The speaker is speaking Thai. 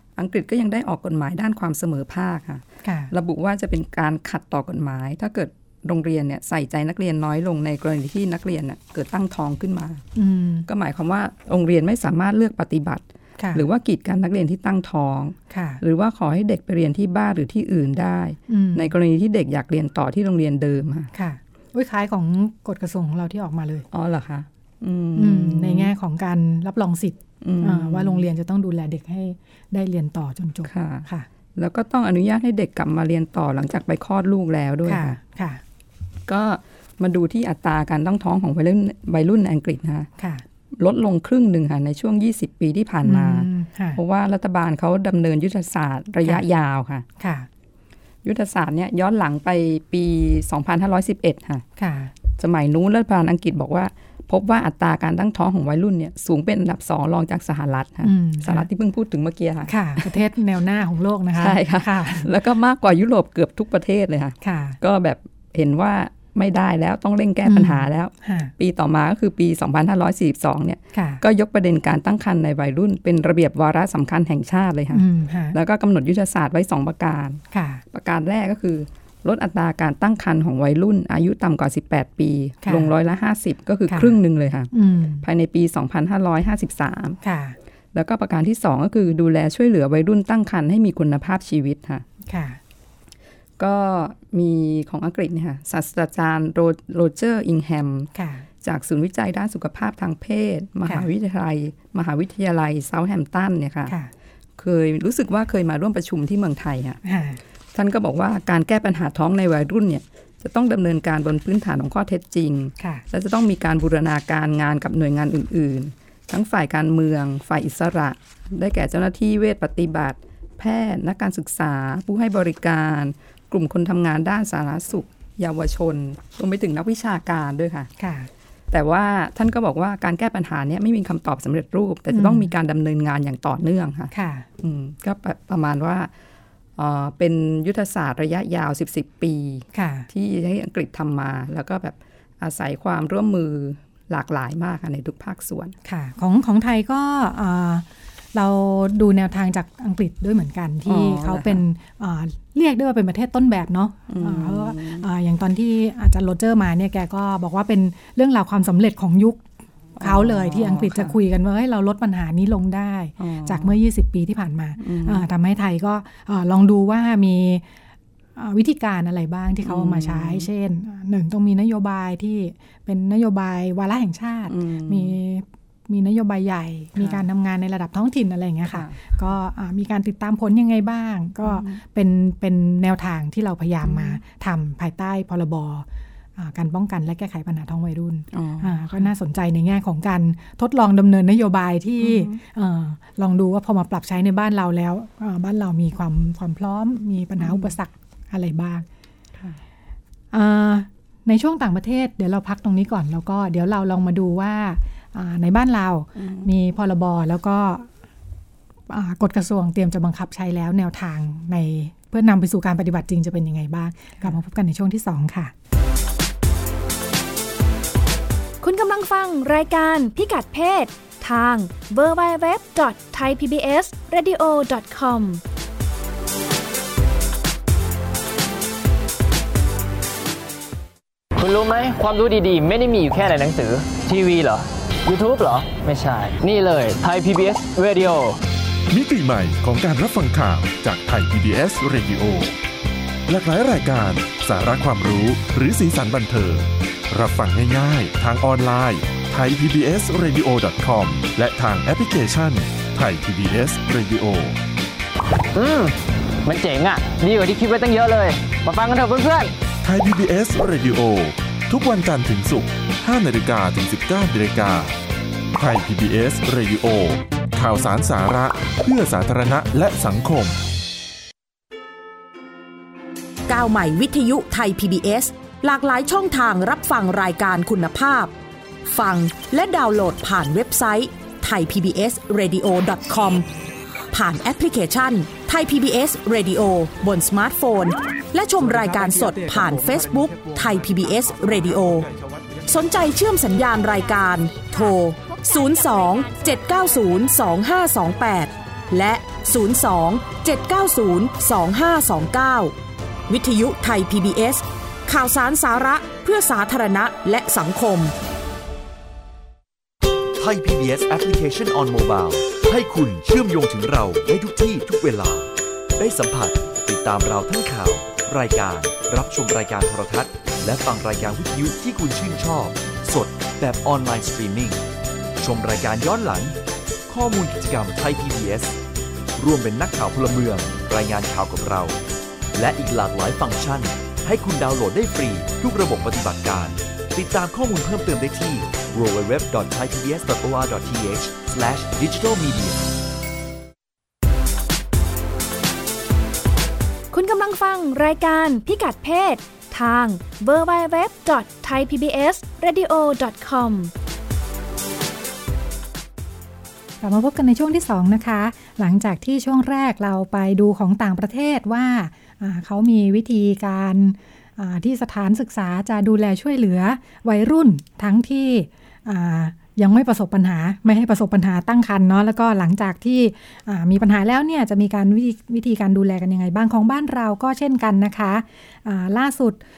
อังกฤษก็ยังได้ออกกฎหมายด้านความเสมอภาคค่ะ ค่ะ ระบุว่าจะเป็นการขัดต่อกฎหมาย ถ้าเกิดโรงเรียนเนี่ยใส่ใจนักเรียนน้อยลงในกรณีที่นักเรียนเน่ยเกิดตั้งท้องขึ้นมา อืม ก็หมายความว่าโรงเรียนไม่สามารถเลือกปฏิบัติ ค่ะ หรือว่ากีดกันนักเรียนที่ตั้งท้อง ค่ะ หรือว่าขอให้เด็กไปเรียนที่บ้านหรือที่อื่นได้ อืม ในกรณีที่เด็กอยากเรียนต่อที่โรงเรียนเดิมค่ะ ค่ะอุ้ยคล้ายของกฎกระทรวงของเราที่ออกมาเลย อ๋อเหรอคะอืม อืมในแง่ของการรับรองสิทธิ์ อืม อ่าว่าโรงเรียนจะต้องดูแลเด็กให้ได้เรียนต่อจนจบ ค่ะ ค่ะ แล้วก็ต้องอนุญาตให้เด็กกลับมาเรียนต่อหลังจากไปคลอดลูกแล้วด้วย ค่ะ ค่ะ ค่ะ ก็มาดูที่อัตราการตั้งท้องของวัยรุ่นวัยรุ่นในอังกฤษนะคะ ค่ะ ลดลงครึ่งหนึ่งค่ะในช่วง 20 ปีที่ผ่านมา อืค่ะ เพราะว่ารัฐบาลเขาดำเนินยุทธศาสตร์ระยะ ค่ะ ยาวค่ะ ค่ะ ยุทธศาสตร์เนี่ยย้อนหลังไปปี 2511 ค่ะ ค่ะ สมัยนู้นรัฐบาลอังกฤษบอกว่า พบว่าอัตราการตั้งท้องของวัยรุ่นเนี่ยสูงเป็นอันดับสองรองจากสหรัฐค่ะ อืม สหรัฐที่เพิ่งพูดถึงเมื่อกี้ค่ะ ค่ะ ประเทศแนวหน้าของโลกนะคะ ใช่ค่ะ ค่ะ แล้วก็มากกว่ายุโรปเกือบทุกประเทศเลยค่ะ ค่ะ ก็แบบเห็นว่าไม่ได้แล้วต้องเร่งแก้ปัญหาแล้ว ค่ะ ปีต่อมาก็คือปี 2542 เนี่ย ค่ะ ก็ยกประเด็นการตั้งครรภ์ในวัยรุ่น เป็นระเบียบวาระสำคัญแห่งชาติเลยค่ะ อืมค่ะ แล้วก็กำหนดยุทธศาสตร์ไว้ 2 ประการ ค่ะ ประการแรกก็คือ ลดอัตราการตั้งครรภ์ของวัยรุ่น อายุต่ำกว่า 18 ปี ค่ะ ลงร้อยละ 50 ก็คือ ค่ะ ครึ่งหนึ่งเลยค่ะ อืม ภายในปี 2553 ค่ะ แล้วก็ประการที่ 2 ก็คือดูแลช่วยเหลือวัยรุ่นตั้งครรภ์ให้มีคุณภาพชีวิตค่ะ ค่ะ ก็มีของอังกฤษเนี่ยค่ะศาสตราจารย์โรโรเจอร์อิงแฮม ค่ะ จากศูนย์วิจัยด้านสุขภาพทางเพศ มหา ค่ะ วิทยาลัย มหาวิทยาลัยเซาท์แฮมป์ตันเนี่ยค่ะ ค่ะ เคยรู้สึกว่าเคยมาร่วมประชุมที่เมืองไทยค่ะ ค่ะ ท่านก็บอกว่าการแก้ปัญหาท้องในวัยรุ่นเนี่ยจะต้องดำเนินการบนพื้นฐานของข้อเท็จจริง ค่ะ และจะต้องมีการบูรณาการงานกับหน่วยงานอื่น ๆ ทั้งฝ่ายการเมือง ฝ่ายอิสระ ได้แก่เจ้าหน้าที่เวชปฏิบัติ แพทย์ นักการศึกษา ผู้ให้บริการ กลุ่มคนทำงานด้านสาธารณสุข เยาวชนรวมไปถึงนักวิชาการด้วยค่ะ ค่ะ แต่ว่าท่านก็บอกว่าการแก้ปัญหาเนี้ยไม่มีคำตอบสำเร็จรูป แต่ อื จะ ม ต้องมีการดำเนินงานอย่างต่อเนื่องค่ะ ค่ะ อืมก็ประประมาณว่าเอ่อเป็นยุทธศาสตร์ระยะยาว 10 ปี ค่ะ ที่ให้อังกฤษทำมา แล้วก็แบบอาศัยความร่วมมือหลากหลายมากค่ะในทุกภาคส่วน ค่ะของของไทยก็เอ่อเราดูแนวทางจากอังกฤษด้วยเหมือนกันที่ อ๋อ เขาเป็นเอ่อเรียกได้ว่าเป็นประเทศต้นแบบเนาะ อืม เอ่อเพราะว่าเอ่ออย่างตอนที่อาจารย์โรเจอร์มาเนี่ยแกก็บอกว่าเป็นเรื่องราวความสำเร็จของยุคเขาเลยที่อังกฤษจะคุยกันว่าเฮ้ยเราลดปัญหานี้ลงได้ จากเมื่อ 20 ปีที่ผ่านมาเอ่อทำให้ไทยก็เอ่อลองดูว่ามีเอ่อวิธีการอะไรบ้างที่เขาเอามาใช้ อืม เช่นหนึ่งต้องมีนโยบายที่เป็นนโยบายวาระแห่งชาติ อื มีมีนโยบายใหญ่ มีการทำงานในระดับท้องถิ่นอะไรอย่างเงี้ยค่ะ ก็อ่ามีการติดตามผลยังไงบ้าง ก็เป็นเป็นแนวทางที่เราพยายามมาทำภายใต้พรบอ่าการป้องกันและแก้ไขปัญหาท้องวัยรุ่น อ๋อ อ่าก็น่าสนใจในแง่ของการทดลองดำเนินนโยบายที่เอ่อลองดูว่าพอมาปรับใช้ในบ้านเราแล้วอ่าบ้านเรามีความความพร้อมมีปัญหา อืม อุปสรรคอะไรบ้าง ค่ะ อ่าในช่วงต่างประเทศเดี๋ยวเราพักตรงนี้ก่อนแล้วก็เดี๋ยวเราลองมาดูว่าอ่าในบ้านเรา อืม มีพรบแล้วก็อ่ากฎกระทรวงเตรียมจะบังคับใช้แล้วแนวทางในเพื่อนำไปสู่การปฏิบัติจริงจะเป็นยังไงบ้างกลับมาพบกันในช่วงที่สองค่ะ คุณกำลังฟังรายการพิกัดเพศ ทาง www.thaipbsradio.com คุณรู้ไหมความรู้ดีๆ ไม่ได้มีอยู่แค่ในหนังสือ ทีวีเหรอ YouTube เหรอ ไม่ใช่ นี่เลยไทย PBS Radio มิติใหม่ของการรับฟังข่าวจากไทย PBS Radio หลากหลายรายการสาระความรู้หรือสีสันบันเทิงรับฟังง่ายๆ ทางออนไลน์ไทย PBS Radio com และทางแอปพลิเคชันไทย PBS Radio อืม มันเจ๋งอะ่ะ ดีกว่าที่คิดไว้ตั้งเยอะเลย มาฟังกันเถอะเพื่อน ไทย PBS Radio ทุกวันจันทร์ถึงศุกร์5นาฬิกาถึง 19นาฬิกาไทย PBS Radio ข่าวสารสาระเพื่อสาธารณะและสังคม ก้าวใหม่วิทยุไทย PBS หลากหลายช่องทางรับฟังรายการคุณภาพ ฟังและดาวน์โหลดผ่านเว็บไซต์ thaipbsradio.com ผ่านแอปพลิเคชัน Thai PBS Radio บนสมาร์ทโฟน และชมรายการสดผ่าน Facebook Thai PBS Radio สนใจเชื่อมสัญญาณรายการ โทร 02 790 2528 และ 02 790 2529 วิทยุไทย PBS ข่าวสารสาระเพื่อสาธารณะและสังคม ไทย PBS Application on Mobile ให้คุณเชื่อมโยงถึงเราได้ทุกที่ทุกเวลา ได้สัมผัสติดตามเราทั้งข่าว รายการ รับชมรายการโทรทัศน์ และฟังรายการวิทยุที่คุณชื่นชอบ สดแบบออนไลน์สตรีมมิ่งชมรายการย้อนหลัง ข้อมูลกิจกรรมไทย PBS ร่วมเป็นนักข่าวพลเมือง รายงานข่าวกับเรา และอีกหลากหลายฟังก์ชัน ให้คุณดาวน์โหลดได้ฟรีทุกระบบปฏิบัติการ ติดตามข้อมูลเพิ่มเติมได้ที่ www.thaipbs.or.th/digitalmedia คุณกำลังฟังรายการพิกัดเพศ ทาง www.thaipbsradio.com กลับมาพบกันในช่วงที่ 2 นะคะ หลังจากที่ช่วงแรกเราไปดูของต่างประเทศว่าอ่าเขามีวิธีการอ่าที่สถานศึกษาจะดูแลช่วยเหลือวัยรุ่นทั้งที่อ่ายังไม่ประสบปัญหาไม่ให้ประสบปัญหาตั้งครรภ์เนาะแล้วก็หลังจากที่อ่ามีปัญหาแล้วเนี่ยจะมีการวิธีวิธีการดูแลกันยังไงบ้างของบ้านเราก็เช่นกันนะคะะล่าสุด